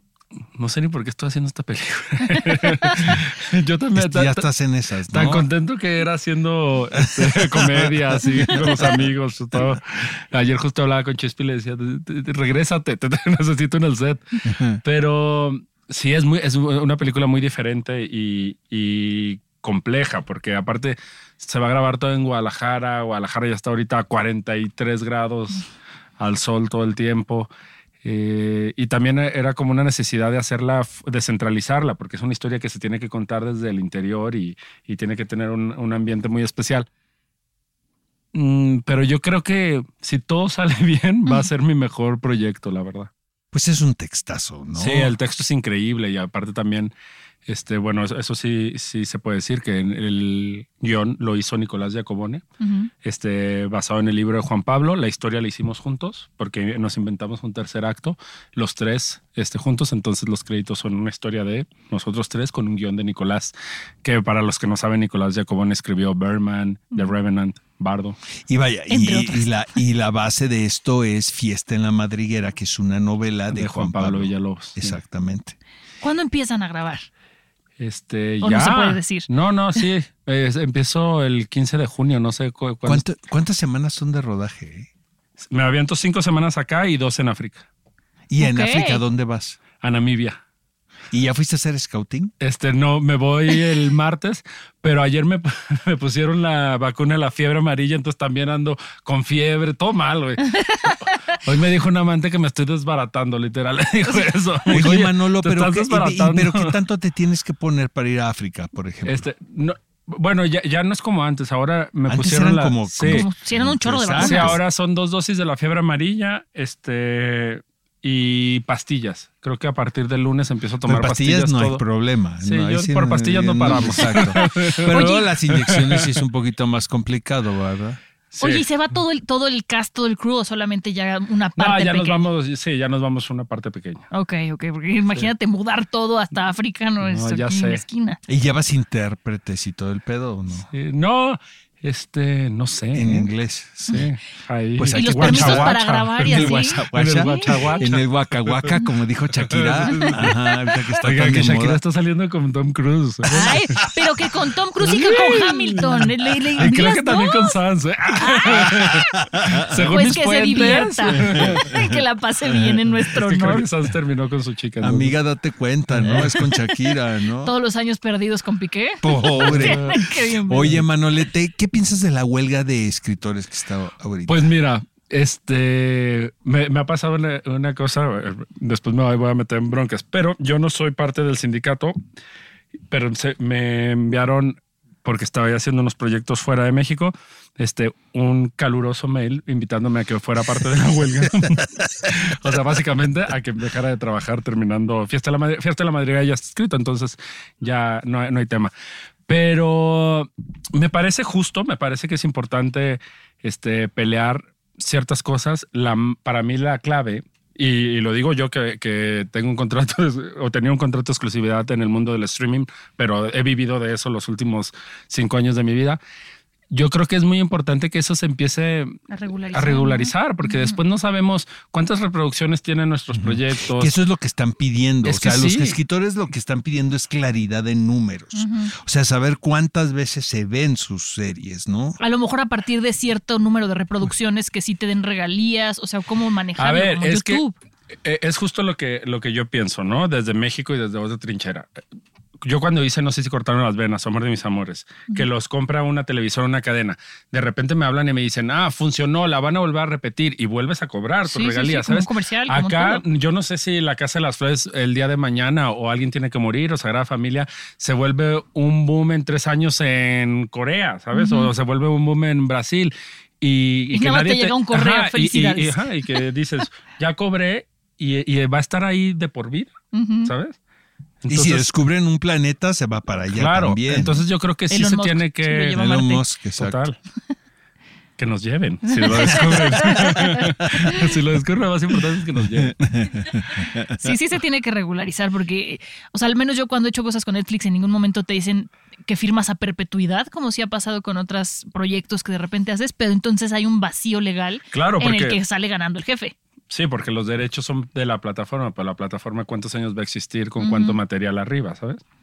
no sé ni por qué estoy haciendo esta película. Yo también este, ya tan- estás en esas, tan ¿no? contento que era haciendo este, comedia así con los amigos. Todo. Ayer justo hablaba con Chespi y le decía, regrésate, te, te necesito en el set. Pero sí, es, muy, es una película muy diferente y, y compleja, porque aparte se va a grabar todo en Guadalajara. Guadalajara ya está ahorita a 43 grados al sol todo el tiempo. Eh, y también era como una necesidad de hacerla, f- descentralizarla, porque es una historia que se tiene que contar desde el interior y, y tiene que tener un, un ambiente muy especial. Mm, pero yo creo que si todo sale bien, va a ser mi mejor proyecto, la verdad. Pues es un textazo, ¿no? Sí, el texto es increíble y aparte también, este, bueno, eso, eso sí, sí se puede decir que en el guión lo hizo Nicolás Giacobone, Ujú. este, basado en el libro de Juan Pablo. La historia la hicimos juntos porque nos inventamos un tercer acto, los tres este, juntos. Entonces los créditos son una historia de nosotros tres con un guión de Nicolás, que para los que no saben, Nicolás Giacobone escribió Birdman, Mm. The Revenant, Bardo. Y vaya, y, Entre otras y la, y la base de esto es Fiesta en la Madriguera, que es una novela de, Juan Pablo, Villalobos. Sí. Exactamente. ¿Cuándo empiezan a grabar? Este, ¿O ya. no se puede decir? No, no, sí. Es- empiezo el 15 de junio, no sé cu- cuándo. ¿Cuánto- ¿Cuántas semanas son de rodaje? eh? Me aviento cinco semanas acá y dos en África, ¿Y en Ok. África dónde vas? a Namibia. ¿Y ya fuiste a hacer scouting? Este, no, me voy el martes, pero ayer me, me pusieron la vacuna de la fiebre amarilla, entonces también ando con fiebre, todo mal, güey. Hoy me dijo un amante que me estoy desbaratando, literal, le dijo eso. Me Oye, dijo, Manolo, te pero estás ¿qué, y- y- desbaratando. pero ¿qué tanto te tienes que poner para ir a África, por ejemplo? Este, no, bueno, ya, ya no es como antes, ahora me Antes pusieron eran la... como- sí. Como si eran un chorro de Interesante. vacunas. Sí, ahora son dos dosis de la fiebre amarilla, este y pastillas. Creo que a partir del lunes empiezo a tomar Pero pastillas. no hay todo. problema. Sí, no, ahí yo por pastillas no paramos. Exacto. Pero Oye. luego las inyecciones sí es un poquito más complicado, ¿verdad? Sí. Oye, ¿y se va todo el, todo el cast, todo el crew o solamente ya una No, parte ya nos pequeña? vamos, sí, ya nos vamos a una parte pequeña. Ok, ok, porque imagínate mudar todo hasta África, no, es No, ya aquí en sé. la esquina. ¿Y llevas intérpretes y todo el pedo o no? Sí, Eh, no, este, no sé. En ¿eh? inglés. Sí. Sí, ahí. Pues Y hay los que permisos guacha, para guacha. grabar y En el así. guacha, En el guacha. guacha, guacha. En el guaca, guaca, como dijo Shakira. Ajá, ahorita que está Oigan, tan que de Shakira moda. está saliendo con Tom Cruise. ¿eh? Ay, pero que con Tom Cruise y que con Hamilton. Le, le, Y creo dilas que también dos. con Sans. ¿eh? Según Pues mis que se fuentes, divierta. que la pase bien en nuestro es que creo honor. que Sans terminó con su chica. ¿no? Amiga, date cuenta, ¿no? Es con Shakira, ¿no? Todos los años perdidos con Piqué. Pobre. Qué bien. Oye, Manolete, ¿qué piensas de la huelga de escritores que está ahorita? Pues mira, este me, me ha pasado una, una cosa, eh, después me voy a meter en broncas, pero yo no soy parte del sindicato, pero se- me enviaron porque estaba ya haciendo unos proyectos fuera de México, este, un caluroso mail invitándome a que fuera parte de la huelga. o sea, básicamente a que dejara de trabajar terminando Fiesta de la, Madri- Fiesta de la Madrigada ya está escrito, entonces ya no, hay- no hay tema. Pero me parece justo, me parece que es importante este, pelear ciertas cosas. La, para mí la clave, y, y lo digo yo que, que tengo un contrato o tenía un contrato de exclusividad en el mundo del streaming, pero he vivido de eso los últimos cinco años de mi vida. Yo creo que es muy importante que eso se empiece A a regularizar. regularizar, porque después no sabemos cuántas reproducciones tienen nuestros proyectos. Que eso es lo que están pidiendo. Es o sea, que los sí. escritores lo que están pidiendo es claridad en números. O sea, saber cuántas veces se ven sus series, ¿no? A lo mejor a partir de cierto número de reproducciones que sí te den regalías, o sea, cómo manejarlo A ver, como es YouTube. que eh, es justo lo que, lo que yo pienso, ¿no? Desde México y desde otra trinchera. Yo cuando hice, no sé si cortaron las venas, Amor de mis amores, que los compra una televisora, una cadena, de repente me hablan y me dicen, ah, funcionó, la van a volver a repetir y vuelves a cobrar Sí, tu sí, regalía, sí, como ¿sabes? un comercial, como Acá todo. yo no sé si la Casa de las Flores el día de mañana o alguien tiene que morir o Sagrada Familia se vuelve un boom en tres años en Corea, ¿sabes? O se vuelve un boom en Brasil. Y, Y que nada más nadie te llega un correo, Ajá, y- y- y- felicidades. ajá, y que dices, ya cobré y, y va a estar ahí de por vida, Ujú. ¿sabes? y si descubren un planeta, se va para allá claro, también. entonces yo creo que sí Elon se Musk, tiene sí, lo que... lleva a Elon Marte. Musk, exacto. Total. Que nos lleven, si lo descubren. si lo descubren, lo más importante es que nos lleven. Sí, sí se tiene que regularizar porque, o sea, al menos yo cuando he hecho cosas con Netflix en ningún momento te dicen que firmas a perpetuidad, como si ha pasado con otros proyectos que de repente haces, pero entonces hay un vacío legal Claro, en el porque- que sale ganando el jefe. Sí, porque los derechos son de la plataforma, pero la plataforma cuántos años va a existir, con cuánto material arriba, ¿sabes?